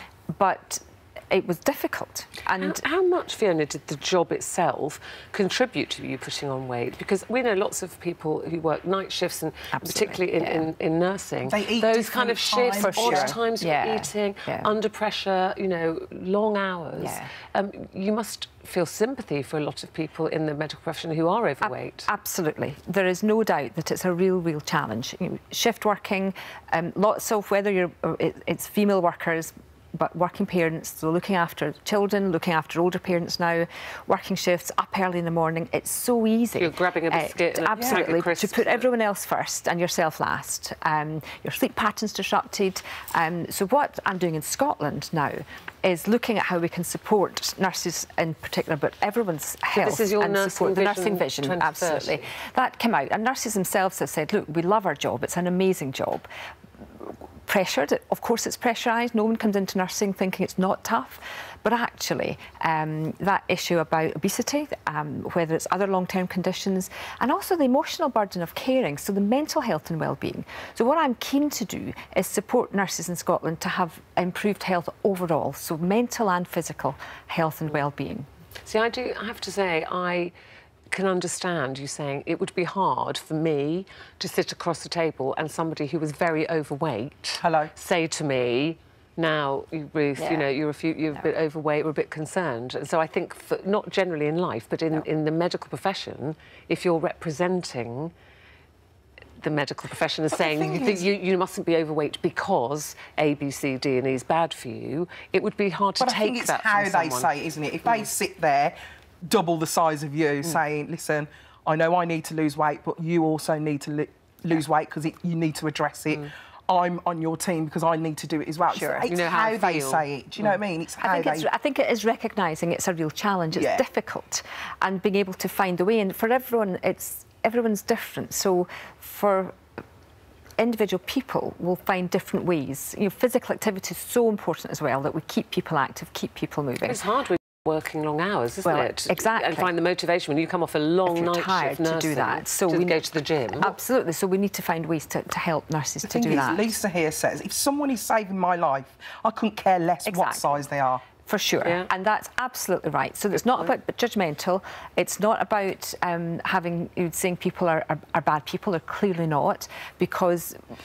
But it was difficult. And how, how, much, Fiona, did the job itself contribute to you putting on weight? Because we know lots of people who work night shifts, and Absolutely. particularly in, yeah. in, in, nursing, those kind of shifts, odd sure. times yeah. for eating, yeah. under pressure, you know, long hours. Um, you must feel sympathy for a lot of people in the medical profession who are overweight. A absolutely. There is no doubt that it's a real, real challenge. You know, shift working, um, lots of, whether you're, uh, it's female workers, but working parents, so looking after children, looking after older parents now, working shifts, up early in the morning, it's so easy. You're grabbing a uh, biscuit uh, Absolutely, to put everyone else first and yourself last. Um, your sleep patterns disrupted. Um, so what I'm doing in Scotland now is looking at how we can support nurses in particular, but everyone's health so this is your and nursing support the nursing vision. 2030. Absolutely, that came out, and nurses themselves have said, "Look, we love our job; it's an amazing job, pressured. Of course, it's pressurised. No one comes into nursing thinking it's not tough. But actually, um, that issue about obesity, um, whether it's other long-term conditions, and also the emotional burden of caring, so the mental health and well-being. So what I'm keen to do is support nurses in Scotland to have improved health overall, so mental and physical health and well-being. See, I do, I have to say, I can understand you saying it would be hard for me to sit across the table and somebody who was very overweight Hello. say to me, now, Ruth, yeah. you know, you're a, few, you're a bit overweight, we're a bit concerned. And so I think, for, not generally in life, but in, no. in the medical profession, if you're representing the medical profession as saying you, you, you, mustn't be overweight because A, B, C, D, and E is bad for you, it would be hard to but take I think it's that how they say, isn't it? If mm. they sit there double the size of you, mm. saying, listen, I know I need to lose weight, but you also need to lose yeah. weight because you need to address it. Mm. I'm on your team because I need to do it as well. Sure. It's, you know how, how they say it. Do you know what I mean? It's how I think, they... I think it is recognising it's a real challenge. It's yeah. difficult, and being able to find a way. And for everyone, it's everyone's different. So for individual people will find different ways. You know, physical activity is so important as well that we keep people active, keep people moving. It's hard working long hours, isn't well, it? Exactly. And find the motivation when you come off a long night tired shift to do that. So to we go to the gym. Absolutely. So we need to find ways to, to help nurses the to do is, that. Lisa here says, if someone is saving my life, I couldn't care less exactly. what size they are for sure. Yeah. And that's absolutely right. So it's not about judgmental. It's not about um, having you saying people are, are, are, bad people. They're clearly not because.